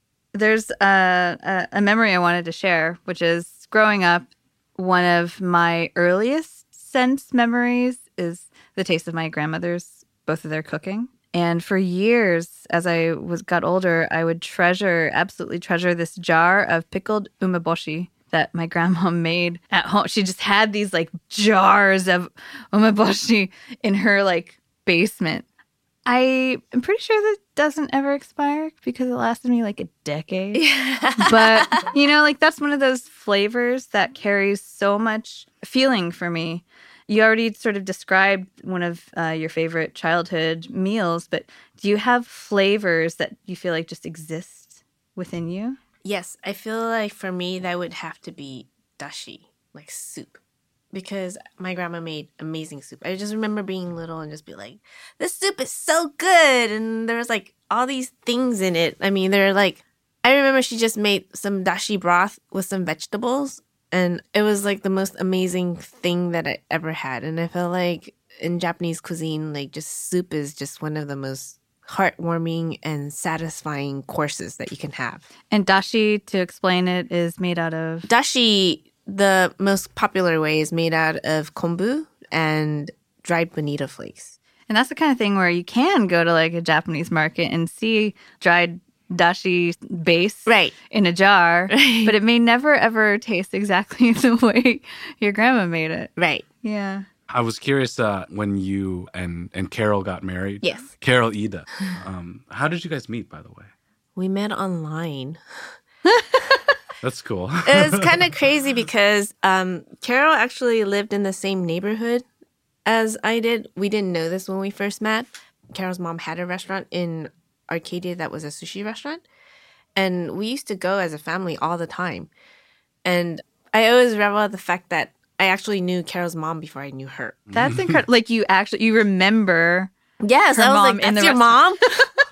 There's a, a, a memory I wanted to share, which is growing up, one of my earliest sense memories is the taste of my grandmother's, both of their cooking. And for years, as I was got older, I would treasure, absolutely treasure this jar of pickled umeboshi that my grandma made at home. She just had these like jars of umeboshi in her like basement. I am pretty sure that doesn't ever expire because it lasted me like a decade. Yeah. but you know, like that's one of those flavors that carries so much feeling for me. You already sort of described one of uh, your favorite childhood meals, but do you have flavors that you feel like just exist within you? Yes, I feel like for me that would have to be dashi, like soup. Because my grandma made amazing soup. I just remember being little and just be like, this soup is so good. And there was like all these things in it. I mean, they're like, I remember she just made some dashi broth with some vegetables. And it was like the most amazing thing that I ever had. And I felt like in Japanese cuisine, like just soup is just one of the most heartwarming and satisfying courses that you can have. And dashi, to explain it, is made out of Dashi, the most popular way, is made out of kombu and dried bonito flakes. And that's the kind of thing where you can go to like a Japanese market and see dried dashi base Right. in a jar, but it may never ever taste exactly the way your grandma made it. Right. Yeah. I was curious uh, when you and and Carol got married. Yes. Carol Iida. Um, how did you guys meet, by the way? We met online. That's cool. It was kind of crazy because um, Carol actually lived in the same neighborhood as I did. We didn't know this when we first met. Carol's mom had a restaurant in Arcadia that was a sushi restaurant. And we used to go as a family all the time. And I always revel at the fact that I actually knew Carol's mom before I knew her. That's incredible. like you actually you remember Yes, Her I was mom like, in that's the your mom?